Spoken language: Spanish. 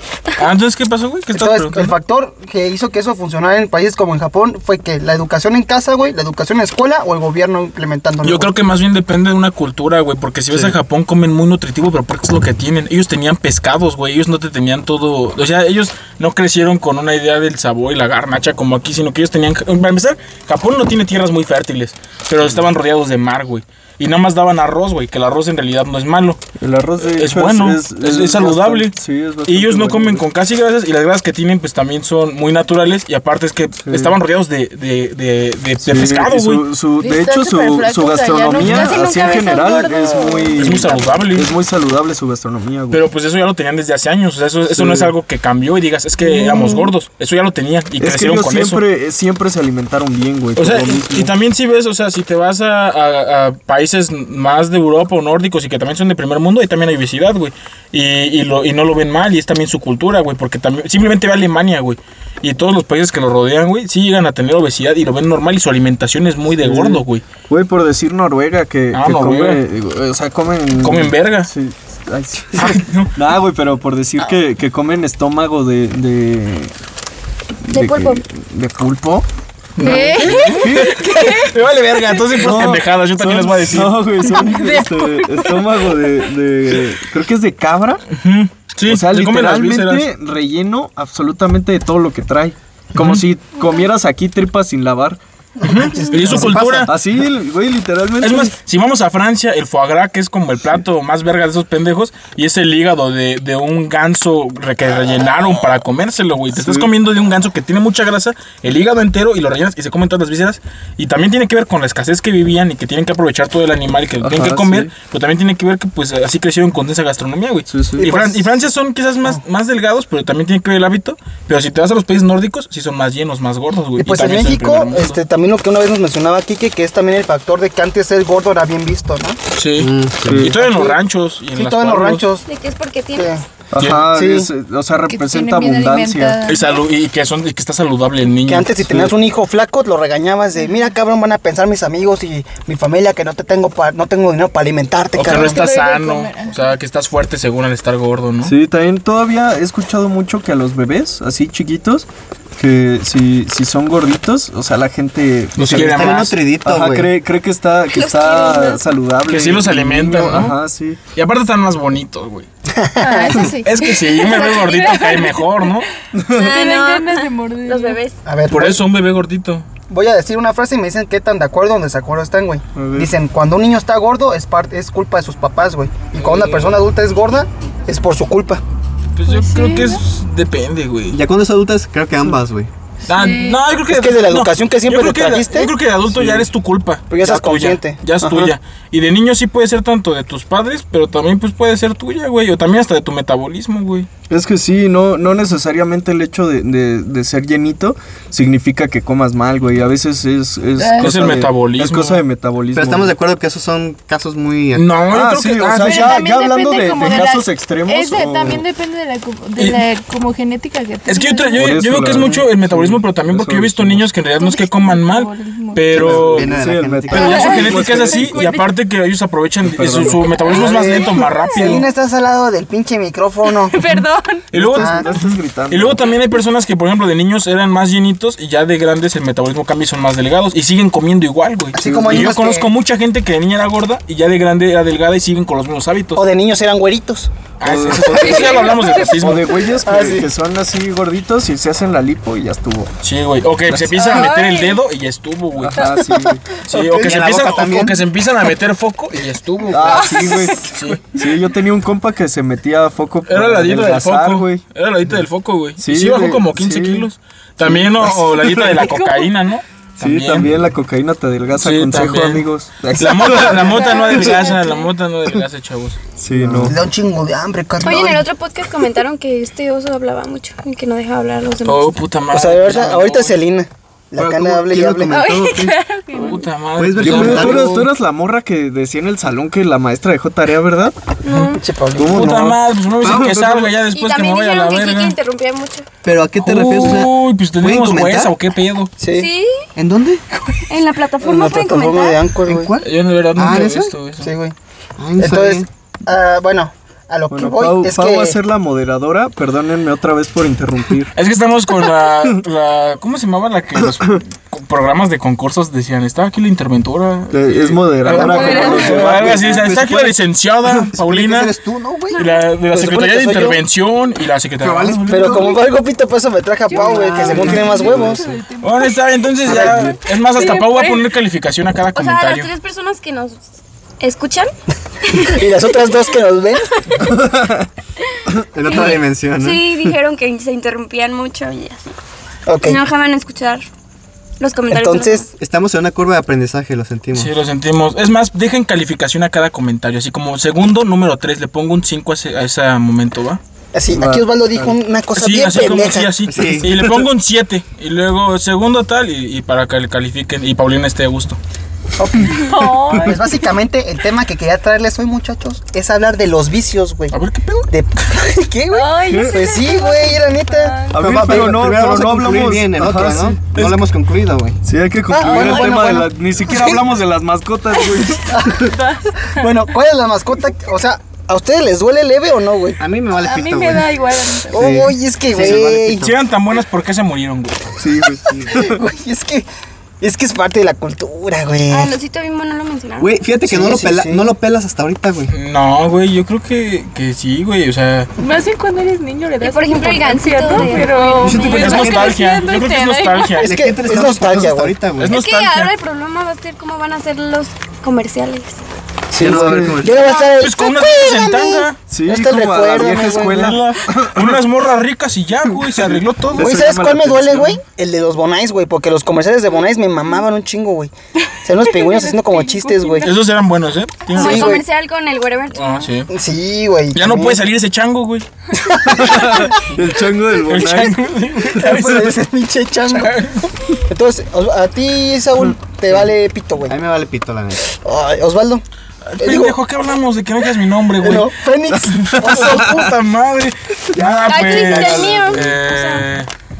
Ah, entonces, ¿qué pasó, güey? ¿Qué estás Entonces, el preguntando? factor que hizo que eso funcionara en países como en Japón fue que la educación en casa, güey, la educación en la escuela o el gobierno implementándolo. Yo creo que más bien depende de una cultura, güey, porque si ves a Japón comen muy nutritivo, pero porque es lo que tienen. Ellos tenían pescados, güey, ellos no te tenían todo, o sea, ellos no crecieron con una idea del sabor y la garnacha como aquí, sino que ellos tenían, para empezar, Japón no tiene tierras muy fértiles, pero estaban rodeados de mar, güey. y nada más daban arroz, güey, que el arroz en realidad no es malo. El arroz de Es hecho, bueno, es, es saludable. bastante- sí, es bastante Ellos no bueno. comen con casi grasas y las grasas que tienen pues también son muy naturales y aparte es que estaban rodeados de, de, de, de- de Sí, pescado, y su- güey. su- de Están hecho, su, superflacos, su o sea, ya no- gastronomía, casi nunca así en ves a un general, gordo. es muy, Es muy saludable. Es muy saludable su gastronomía, güey. Pero pues eso ya lo tenían desde hace años, o sea, eso, eso no es algo que cambió y digas, es que éramos gordos, eso ya lo tenían y es que crecieron ellos con eso. siempre, eh, siempre se alimentaron bien, güey. O por sea, lo y- mismo. y también si ves, o sea, si te vas a, a- a países más de Europa o nórdicos y que también son de primer mundo, ahí también hay obesidad, güey. Y, y lo, y no lo ven mal, y es también su cultura, güey, porque también, simplemente ve a Alemania, güey. Y todos los países que lo rodean, güey, sí llegan a tener obesidad y lo ven normal y su alimentación es muy de gordo, güey. Güey, por decir Noruega, que, Ah, que Noruega. come. eh, O sea, comen. Comen verga. Sí. Ay, sí. Ay, no. Nah, güey, pero por decir que, que comen estómago de. De, De que- pulpo. de pulpo. ¿Qué? ¿Eh? Me vale verga, entonces pues pendejadas, yo también las son- voy a decir. No, güey, son este, estómago de, de- Creo que es de cabra. Sí, o sea, se comen las vísceras. literalmente relleno absolutamente de todo lo que trae. Como si comieras aquí tripas sin lavar. Y es su cultura. Así, güey, literalmente. Es más, si vamos a Francia, el foie gras, que es como el plato más verga de esos pendejos, y es el hígado de, de un ganso re- que rellenaron para comérselo, güey. Te estás comiendo de un ganso que tiene mucha grasa, el hígado entero, y lo rellenas y se comen todas las vísceras. Y también tiene que ver con la escasez que vivían y que tienen que aprovechar todo el animal y que lo tienen Ajá, que comer, sí. pero también tiene que ver que pues así crecieron con esa gastronomía, güey. Sí, sí. Y, Y Fran- pues- y Francia son quizás más, más delgados, pero también tiene que ver el hábito. Pero si te vas a los países nórdicos, sí son más llenos, más gordos, güey. Y pues en también son del México, primer mundo. este, también lo que una vez nos mencionaba Kike, que es también el factor de que antes ser gordo era bien visto, ¿no? Sí. Mm, Y todo en los ranchos. Y en Sí, las todo en los cuadras. ranchos. ¿De qué es porque que- tienes? Ajá, Sí. es- o sea, Que representa tienen bien abundancia. alimentada. Y, salu- y que, son, y que está saludable el niño. Que antes si tenías un hijo flaco lo regañabas de, mira cabrón, van a pensar mis amigos y mi familia que no te tengo pa- no tengo dinero para alimentarte, O que no cabrón. estás Te doy de sano. comer, ajá. O sea, que estás fuerte según al estar gordo, ¿no? Sí, también todavía he escuchado mucho que a los bebés, así chiquitos, que si, si son gorditos, o sea, la gente... Los cree- quiere Está bien más. nutridito, Ajá, güey. cree, cree que está, que Los quiere está más. saludable. Que sí los el alimentan, niño, ¿no? Ajá, sí. Y aparte están más bonitos, güey. Ah, eso sí. Es que si un bebé gordito cae mejor, ¿no? Tienen Ah, no. ganas de morder. Los bebés. A ver, Por voy- eso un bebé gordito. voy a decir una frase y me dicen qué tan de acuerdo o en desacuerdo están, güey. A ver. Dicen, cuando un niño está gordo es parte es culpa de sus papás, güey. Y cuando una persona adulta es gorda es por su culpa. Pues yo creo que es, depende, güey. Ya cuando es adulta, es- creo que ambas, güey. Ah, no, yo creo que, Es que de la no, educación que siempre yo creo le que de- trajiste. yo creo que de adulto ya eres tu culpa. Pero ya estás tuya, consciente. Ya es Ajá. tuya. Y de niño sí puede ser tanto de tus padres, pero también pues puede ser tuya, güey. O también hasta de tu metabolismo, güey. Es que sí, no, no necesariamente el hecho de, de- de ser llenito significa que comas mal, güey. A veces es... Es, Ah. Es el de- metabolismo. Es cosa de metabolismo. Pero estamos de güey. acuerdo que esos son casos muy. No, yo Ah, creo sí, que. o ah, sea, sí, ya- también ya hablando depende de- como de la- casos extremos, es de- o- También depende de la, cu- de Y- la como genética que Es que yo, tra- tengas. yo, Por yo eso, veo que es la- mucho el metabolismo, pero también eso porque yo he visto dijimos. niños que en realidad no es que Dijiste coman mal, metabolismo. pero, Viene de sí, la el genética. pero ya su Ah, genética es así y aparte que ellos aprovechan, y su, su metabolismo es más lento, más rápido. Selena, estás al lado del pinche micrófono. Perdón. Y luego, No estás gritando. y luego también hay personas que, por ejemplo, de niños eran más llenitos y ya de grandes el metabolismo cambia y son más delgados y siguen comiendo igual, güey. Así como hay y yo niños que- conozco mucha gente que de niña era gorda y ya de grande era delgada y siguen con los mismos hábitos. O de niños eran güeritos. Ah, eso- eso- eso ya lo hablamos del racismo. O de güeyes Ah, que, que son así gorditos y se hacen la lipo y ya estuvo. Sí, güey. O que se empiezan a meter el dedo y ya estuvo, güey. Ajá, Ah, sí, güey. Sí, o, que Y se en la empiezan, boca o- o también. que se empiezan a meter foco y ya estuvo. Ah, sí, güey. Sí, yo tenía un compa que se metía a foco. Era para la dieta del adelgazar, foco. güey. Era la dieta del foco, güey. Sí, Sí, sí bajó güey, como 15 sí. kilos. También, o, o la dieta de la cocaína, ¿no? Sí, también la cocaína te adelgaza. Sí, Consejo, también. amigos. La mota, la mota no adelgaza, la mota no adelgaza, chavos. Sí, no. Le da un chingo de hambre, cabrón. Oye, en el otro podcast comentaron que este oso hablaba mucho y que no dejaba hablar a los demás. Oh, puta madre. O sea, de verdad, Ya, ahorita no, es Selena. La Pero, cana ¿cómo- hable y quién lo hable. comentó, o qué? Puta madre. Puedes ver Yo- Tú, comentarios. tú eras, tú eras la morra que decía en el salón que la maestra dejó tarea, ¿verdad? Pinche Pablito. Puta madre, pues no me dicen que salga ya Y después que me también vaya a la dijeron que Kiki verga. interrumpía mucho. Pero a qué Uh, te refieres? O sea, Uy, pues ¿pueden tenemos comentar? huesa o qué pedo. Sí. Sí, ¿En dónde? en la En plataforma la pueden plataforma de comentar. Anchor, güey. cuál? Yo de verdad Ah, nunca he ¿en esa? visto eso. Sí, güey. Ay, no sabía. Entonces, ah, bueno, a lo Bueno, que voy Pau, es Pau que... va a ser la moderadora. Perdónenme otra vez por interrumpir. Es que estamos con la, la- ¿Cómo se llamaba la que los co- programas de concursos decían? Estaba aquí la interventora. Eh, Es moderadora. como los demás. Algo así, o sea, está aquí Pues, la licenciada Paulina. ¿Eres tú, no, güey? Pues, Y la, de la Se supone Secretaría que de soy yo. Intervención y la Secretaría. Pero vale, Pero como fue el grupito, por eso me traje a Pau, güey, que según tiene más huevos. Bueno, está, entonces ya. Es más, hasta Pau va a poner calificación a cada pues. O sea, a las comentario. tres personas que nos ¿Escuchan? Y las otras dos que nos ven, En otra dimensión, ¿no? Sí, dijeron que se interrumpían mucho y así. ok. No dejaban escuchar los comentarios. de los Eh, Entonces, Estamos en una curva de aprendizaje, lo sentimos. Sí, lo sentimos. Es más, dejen calificación a cada comentario. Así como segundo, número 3, le pongo un 5 a ese, a ese momento, ¿va? así, aquí Osvaldo dijo una cosa Sí, bien así como pendeja. sí, así. Sí. Y le pongo un 7. Y luego segundo tal, y, y para que le califiquen. Y Paulina esté a gusto. demás. Pues básicamente el tema que quería traerles hoy, muchachos, es hablar de los vicios, güey. A ver qué pedo. De... ¿Qué, güey? Ay, no sé Pues sí, qué güey, la neta. A ver, va, pero no, primero pero vamos a no concluir hablamos. bien el otro, Ajá, ¿no? sí. No lo hemos concluido, güey. Sí, hay que concluir bueno, el bueno, tema bueno. de la. Ni siquiera hablamos de las mascotas, güey. Bueno, ¿cuál es la mascota? O sea, ¿a ustedes les duele leve o no, güey? A mí me vale A mí pito, me güey. da igual. Oye, es que, Sí, les vale güey. pito. Si eran tan buenas, ¿por qué se murieron, güey? Sí, güey. Güey, es que. Es que es parte de la cultura, güey. Ah, el osito bimbo no lo mencionaron. Güey, fíjate que Sí, no, lo sí, pela- sí. no lo pelas hasta ahorita, güey. No, güey, yo creo que, que sí, güey. O sea, Más bien cuando eres niño le das por ejemplo, el importancia, gancito ¿no? de- Pero siento que pues, es vas nostalgia. Yo creciendo y creo que es te da igual. nostalgia. Es ¿De que qué te es estamos nostalgia, hasta güey. ahorita, güey? Es Es que ahora nostalgia. el problema va a ser cómo van a ser los comerciales. Sí, Ya no va a haber güey. comercial. Yo le voy a estar el- Pues con unas viejas en tanga. Sí, Este es como a la recuerdo, vieja mi güey. escuela. Unas morras ricas y ya, güey. Se arregló todo. Güey, Eso ¿sabes llama cuál la me duele, atención. güey? El de los Bonais, güey, porque los comerciales de Bonais me mamaban un chingo, güey. O sea, unos pingüinos haciendo como chistes, güey. Esos eran buenos, ¿eh? Tienen Como el Sí, güey. comercial con el wherever Ah, tomorrow. sí. Sí, güey. Ya no puede salir ese chango, güey. El chango del El bonai. chango. Ya no puede ser pinche chango. Entonces, Os- a ti, Saúl, te vale pito, güey. A mí me vale pito, la neta. Ay, Osvaldo. Pendejo, ¿qué hablamos? De que no digas mi nombre, güey. Bueno, Fénix. ¡Su puta madre! Ya, Ay, pues. triste el mío. Eh,